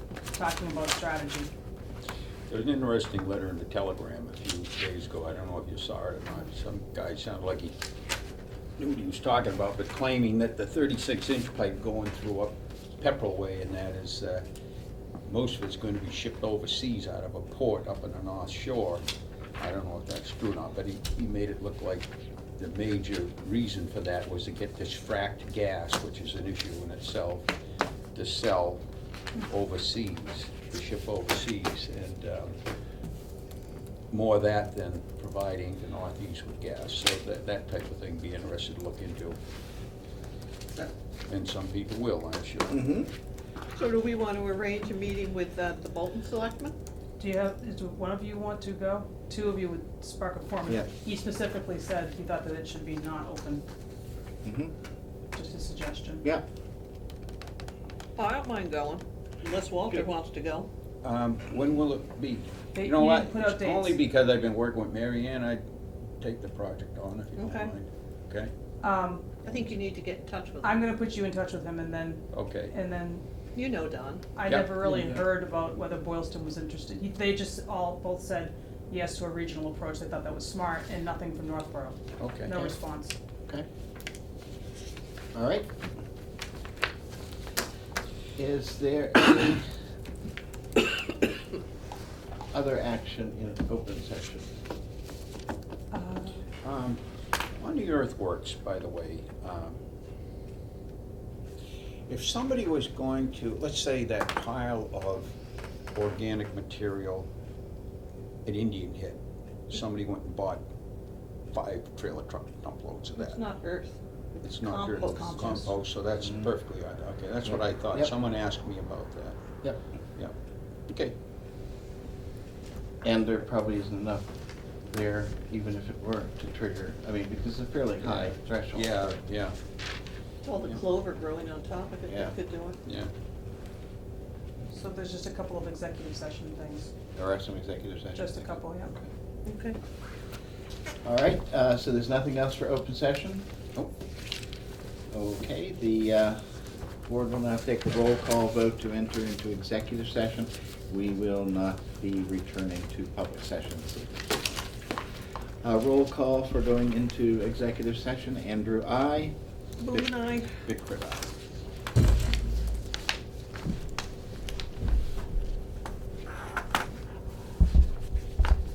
talking about strategy. There's an interesting letter in the Telegram a few days ago, I don't know if you saw it or not. Some guy sounded like he knew what he was talking about, but claiming that the thirty-six inch pipe going through up Pepperell Way and that is, uh, most of it's gonna be shipped overseas out of a port up in the North Shore. I don't know if that's true or not, but he, he made it look like the major reason for that was to get this fracked gas, which is an issue in itself, to sell overseas, to ship overseas, and, um, more of that than providing the Northeast with gas. So that, that type of thing, be interested to look into. And some people will, I'm sure. Mm-hmm. So do we want to arrange a meeting with uh, the Bolton Selectmen? Do you have, is one of you want to go? Two of you would spark a forum. Yeah. He specifically said he thought that it should be not open, just a suggestion. mm-hmm, Yeah. Oh, I don't mind going, unless Walter Good. wants to go. Um, when will it be? They- You know you what? didn't put out It's Only dates. because I've been working with Mary Ann, I'd take the project on if you don't Okay. mind. Okay, Um, I think you need to get in touch with I'm him. gonna put you in touch with him, and then, okay. and then You know Don. I Yeah. never really Yeah. heard about whether Boylston was interested. He- They just all both said yes to a regional approach. They thought that was smart, and nothing from Northborough. Okay. No response. Okay. All right. Is there any other action in open session? Uh, Um, On the earthworks, by the way, um, if somebody was going to, let's say that pile of organic material at Indian Head, somebody went and bought five trailer truck dump loads of that. It's not Earth. It's not dirt, it's compost. compost, so that's Mhm. perfectly, okay, that's what I thought. Mm-hmm. Yep. Someone asked me about that, Yep. yeah. Okay, And there probably isn't enough there, even if it were to trigger, I mean, because it's a fairly high threshold. yeah, yeah, All the clover growing on top of it, Yeah. that could do it. yeah. so there's just a couple of executive session things. There are some executive sessions. Just a couple, yeah. Okay. All right, uh, so there's nothing else for open session? Nope. Okay, the uh, board will now take a roll call vote to enter into executive session. We will not be returning to public session this evening. Uh, Roll call for going into executive session, Andrew, I. Boone and I, Big Crit, aye.